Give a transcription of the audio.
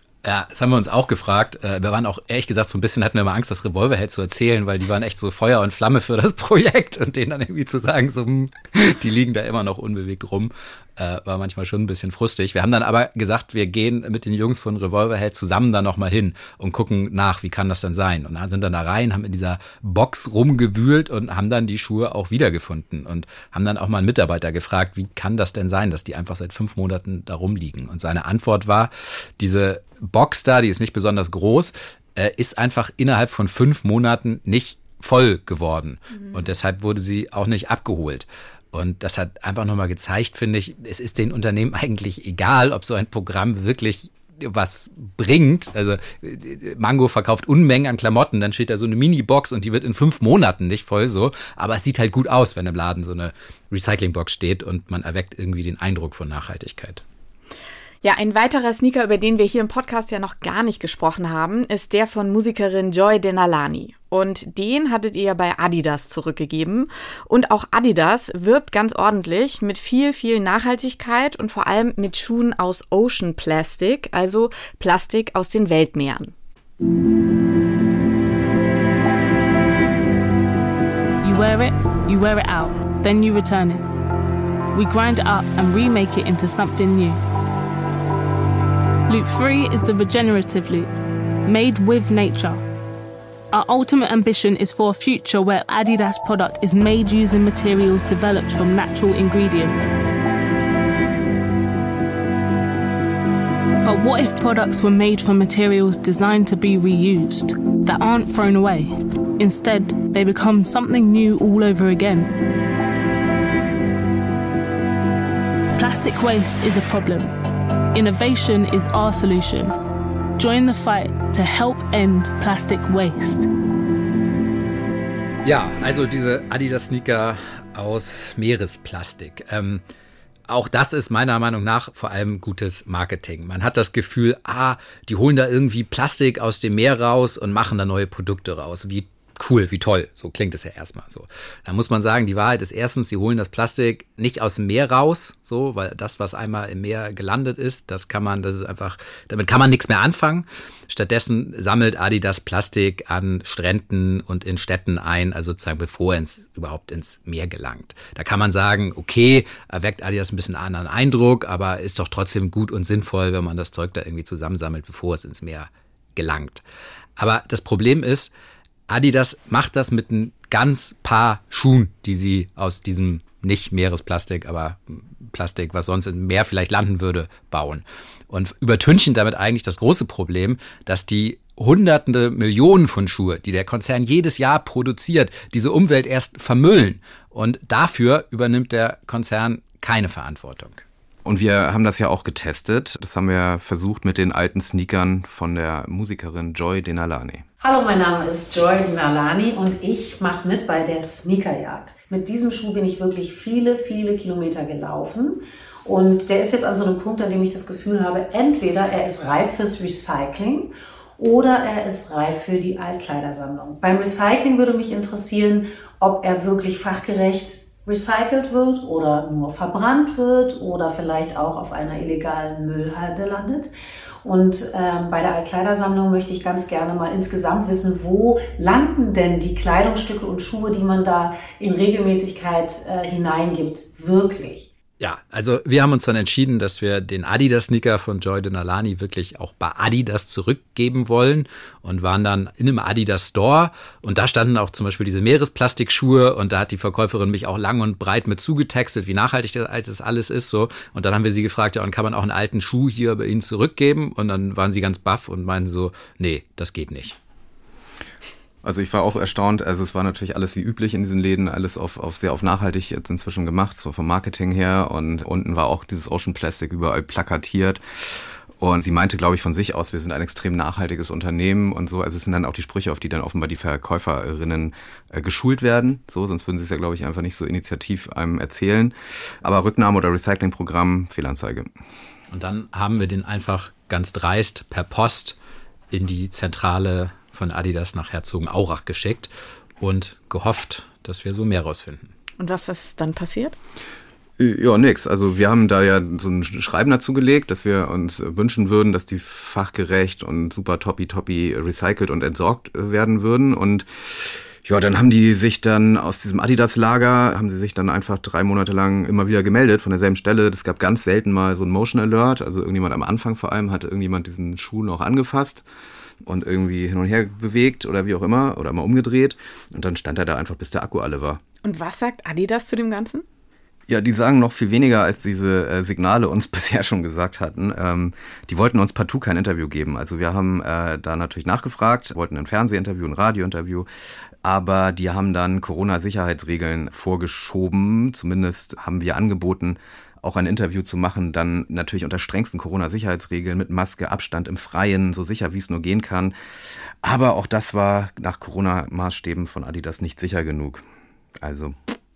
Ja, das haben wir uns auch gefragt. Äh, wir waren auch ehrlich gesagt so ein bisschen, hatten wir mal Angst, das Revolverheld zu erzählen, weil die waren echt so Feuer und Flamme für das Projekt und denen dann irgendwie zu sagen, so, hm, die liegen da immer noch unbewegt rum, äh, war manchmal schon ein bisschen frustig. Wir haben dann aber gesagt, wir gehen mit den Jungs von Revolverheld zusammen da nochmal hin und gucken nach, wie kann das denn sein? Und sind dann da rein, haben in dieser Box rumgewühlt und haben dann die Schuhe auch wiedergefunden und haben dann auch mal einen Mitarbeiter gefragt, wie kann das denn sein, dass die einfach seit fünf Monaten da rumliegen? Und seine Antwort war, diese Box da, die ist nicht besonders groß, äh, ist einfach innerhalb von fünf Monaten nicht voll geworden. Mhm. Und deshalb wurde sie auch nicht abgeholt. Und das hat einfach nochmal gezeigt, finde ich, es ist den Unternehmen eigentlich egal, ob so ein Programm wirklich was bringt. Also Mango verkauft Unmengen an Klamotten, dann steht da so eine Mini-Box und die wird in fünf Monaten nicht voll so. Aber es sieht halt gut aus, wenn im Laden so eine Recycling-Box steht und man erweckt irgendwie den Eindruck von Nachhaltigkeit. Ja, ein weiterer Sneaker, über den wir hier im Podcast ja noch gar nicht gesprochen haben, ist der von Musikerin Joy Denalani. Und den hattet ihr ja bei Adidas zurückgegeben. Und auch Adidas wirbt ganz ordentlich mit viel, viel Nachhaltigkeit und vor allem mit Schuhen aus Ocean Plastic, also Plastik aus den Weltmeeren. You wear it, you wear it out, then you return it. We grind it up and remake it into something new. Loop 3 is the regenerative loop, made with nature. Our ultimate ambition is for a future where Adidas product is made using materials developed from natural ingredients. But what if products were made from materials designed to be reused, that aren't thrown away? Instead, they become something new all over again. Plastic waste is a problem, Innovation is our solution. Join the fight to help end plastic waste. Ja, also diese Adidas-Sneaker aus Meeresplastik. Ähm, auch das ist meiner Meinung nach vor allem gutes Marketing. Man hat das Gefühl, ah, die holen da irgendwie Plastik aus dem Meer raus und machen da neue Produkte raus. Wie cool, wie toll. So klingt es ja erstmal so. Da muss man sagen, die Wahrheit ist erstens, sie holen das Plastik nicht aus dem Meer raus, so, weil das, was einmal im Meer gelandet ist, das kann man, das ist einfach, damit kann man nichts mehr anfangen. Stattdessen sammelt Adidas Plastik an Stränden und in Städten ein, also sozusagen bevor es überhaupt ins Meer gelangt. Da kann man sagen, okay, erweckt Adidas ein bisschen anderen Eindruck, aber ist doch trotzdem gut und sinnvoll, wenn man das Zeug da irgendwie zusammensammelt, bevor es ins Meer gelangt. Aber das Problem ist, Adidas macht das mit ein ganz paar Schuhen, die sie aus diesem nicht Meeresplastik, aber Plastik, was sonst im Meer vielleicht landen würde, bauen. Und übertünchen damit eigentlich das große Problem, dass die hunderte Millionen von Schuhe, die der Konzern jedes Jahr produziert, diese Umwelt erst vermüllen. Und dafür übernimmt der Konzern keine Verantwortung. Und wir haben das ja auch getestet. Das haben wir versucht mit den alten Sneakern von der Musikerin Joy Denalani. Hallo, mein Name ist Joy Denalani und ich mache mit bei der Sneakerjagd. Mit diesem Schuh bin ich wirklich viele, viele Kilometer gelaufen. Und der ist jetzt an so einem Punkt, an dem ich das Gefühl habe, entweder er ist reif fürs Recycling oder er ist reif für die Altkleidersammlung. Beim Recycling würde mich interessieren, ob er wirklich fachgerecht recycelt wird oder nur verbrannt wird oder vielleicht auch auf einer illegalen Müllhalde landet. Und ähm, bei der Altkleidersammlung möchte ich ganz gerne mal insgesamt wissen, wo landen denn die Kleidungsstücke und Schuhe, die man da in Regelmäßigkeit äh, hineingibt, wirklich? Ja, also wir haben uns dann entschieden, dass wir den Adidas-Sneaker von Joy Denalani wirklich auch bei Adidas zurückgeben wollen und waren dann in einem Adidas Store. Und da standen auch zum Beispiel diese Meeresplastikschuhe und da hat die Verkäuferin mich auch lang und breit mit zugetextet, wie nachhaltig das alles ist so. Und dann haben wir sie gefragt, ja und kann man auch einen alten Schuh hier bei Ihnen zurückgeben? Und dann waren sie ganz baff und meinten so, nee, das geht nicht. Also ich war auch erstaunt, also es war natürlich alles wie üblich in diesen Läden, alles auf, auf sehr auf nachhaltig jetzt inzwischen gemacht, so vom Marketing her und unten war auch dieses Ocean Plastic überall plakatiert Und sie meinte, glaube ich, von sich aus, wir sind ein extrem nachhaltiges Unternehmen und so. Also es sind dann auch die Sprüche, auf die dann offenbar die Verkäuferinnen äh, geschult werden. So, sonst würden sie es ja, glaube ich, einfach nicht so initiativ einem erzählen. Aber Rücknahme oder Recyclingprogramm, Fehlanzeige. Und dann haben wir den einfach ganz dreist per Post in die Zentrale von Adidas nach Herzogenaurach geschickt und gehofft, dass wir so mehr rausfinden. Und was ist dann passiert? Ja, nix. Also wir haben da ja so ein Schreiben dazu gelegt, dass wir uns wünschen würden, dass die fachgerecht und super toppi toppi recycelt und entsorgt werden würden. Und ja, dann haben die sich dann aus diesem Adidas-Lager, haben sie sich dann einfach drei Monate lang immer wieder gemeldet von derselben Stelle. Es gab ganz selten mal so ein Motion Alert. Also irgendjemand am Anfang vor allem hat irgendjemand diesen Schuh noch angefasst und irgendwie hin und her bewegt oder wie auch immer oder mal umgedreht. Und dann stand er da einfach, bis der Akku alle war. Und was sagt Adidas zu dem Ganzen? Ja, die sagen noch viel weniger, als diese äh, Signale uns bisher schon gesagt hatten. Ähm, die wollten uns partout kein Interview geben. Also wir haben äh, da natürlich nachgefragt, wollten ein Fernsehinterview, ein Radiointerview, aber die haben dann Corona-Sicherheitsregeln vorgeschoben. Zumindest haben wir angeboten, auch ein Interview zu machen, dann natürlich unter strengsten Corona-Sicherheitsregeln mit Maske, Abstand im Freien, so sicher wie es nur gehen kann. Aber auch das war nach Corona-Maßstäben von Adidas nicht sicher genug. Also